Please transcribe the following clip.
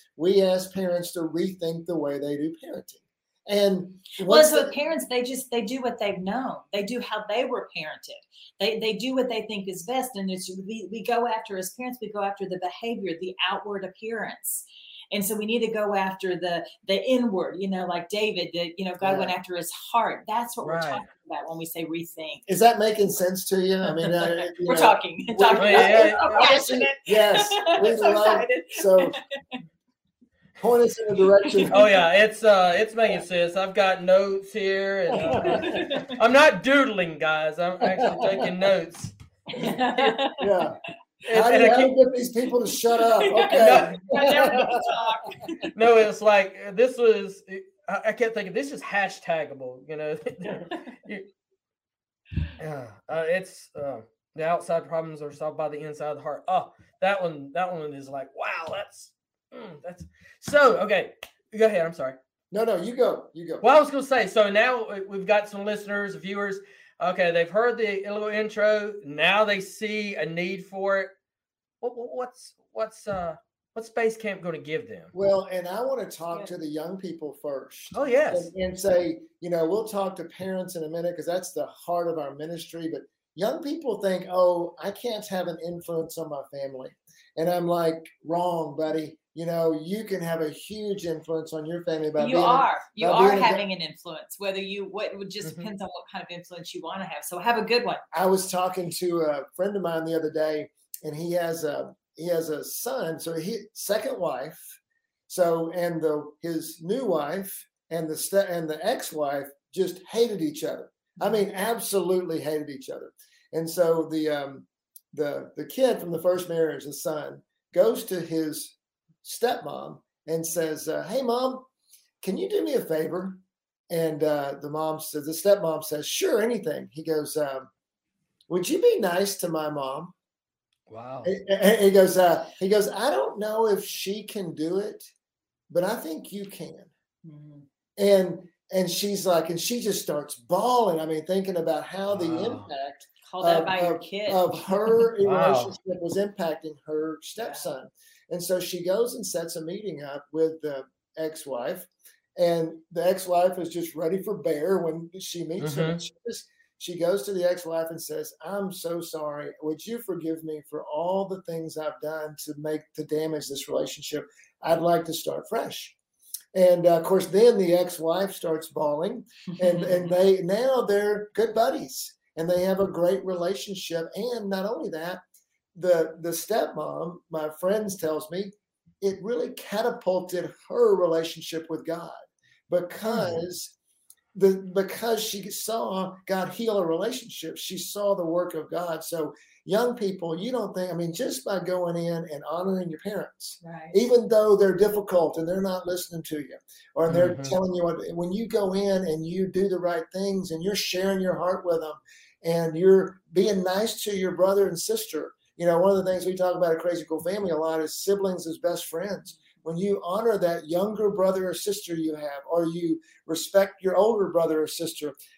we ask parents to rethink the way they do parenting. And Well, so the- parents, they just they do what they've known. They do how they were parented. They they do what they think is best, and it's we we go after as parents. We go after the behavior, the outward appearance, and so we need to go after the the inward. You know, like David, that you know God went after his heart. That's what we're talking about when we say rethink. is that making sense to you? I mean, uh, you We're know, talking, we- talking. yeah, yeah, yeah. it. passionate. Yes, we so love- excited. so point us in the direction. Oh yeah, it's uh, it's making sense. I've got notes here, and uh, I'm not doodling, guys. I'm actually taking notes. Yeah. How do you I how to keep- get these people to shut up? Okay. Now we can talk. no, it's like uh, this was. I, I kept thinking this is hashtagable. You know, yeah, uh, it's uh, the outside problems are solved by the inside of the heart. Oh, that one, that one is like, wow, that's mm, that's so okay. Go ahead. I'm sorry. No, no, you go. You go. Well, I was going to say, so now we've got some listeners, viewers. Okay, they've heard the little intro. Now they see a need for it. What, what- what's what's uh what's Basecamp going to give them? Well, and I want to talk Yeah. to the young people first. Oh yes, and, and say, you know, we'll talk to parents in a minute because that's the heart of our ministry. But young people think, oh, I can't have an influence on my family. And I'm like, wrong, buddy. You know, you can have a huge influence on your family by you are you by are being a- having an influence whether you what it would just Mhm. depends on what kind of influence you want to have so have a good one I was talking to a friend of mine the other day, and he has a he has a son. So he second wife. So and the his new wife and the and the ex wife just hated each other. I mean, absolutely hated each other. And so the um, the the kid from the first marriage, the son, goes to his stepmom and says, uh, "Hey, mom, can you do me a favor?" And uh, the mom says, the stepmom says, "Sure, anything." He goes, um, "Would you be nice to my mom?" wow. And- and He goes, uh, "He goes, I don't know if she can do it, but I think you can." And and she's like, and she just starts bawling. I mean, thinking about how the Wow. impact called out Of- by your kid of her Wow. relationship was impacting her stepson. And so she goes and sets a meeting up with the ex-wife, and the ex-wife is just ready for bear when she meets him. She, just, she goes to the ex-wife and says, "I'm so sorry. Would you forgive me for all the things I've done to make to damage this relationship? I'd like to start fresh." And uh, of course, then the ex-wife starts bawling, and and they now they're good buddies and they have a great relationship. And not only that the the stepmom my friends tells me it really catapulted her relationship with god because the because she saw god heal a relationship she saw the work of god. So young people you don't think i mean just by going in and honoring your parents right. even though they're difficult and they're not listening to you or they're Mhm. telling you what when you go in and you do the right things and you're sharing your heart with them and you're being nice to your brother and sister. You know one of the things we talk about at crazy cool family a lot is siblings as best friends. When you honor that younger brother or sister you have or you respect your older brother or sister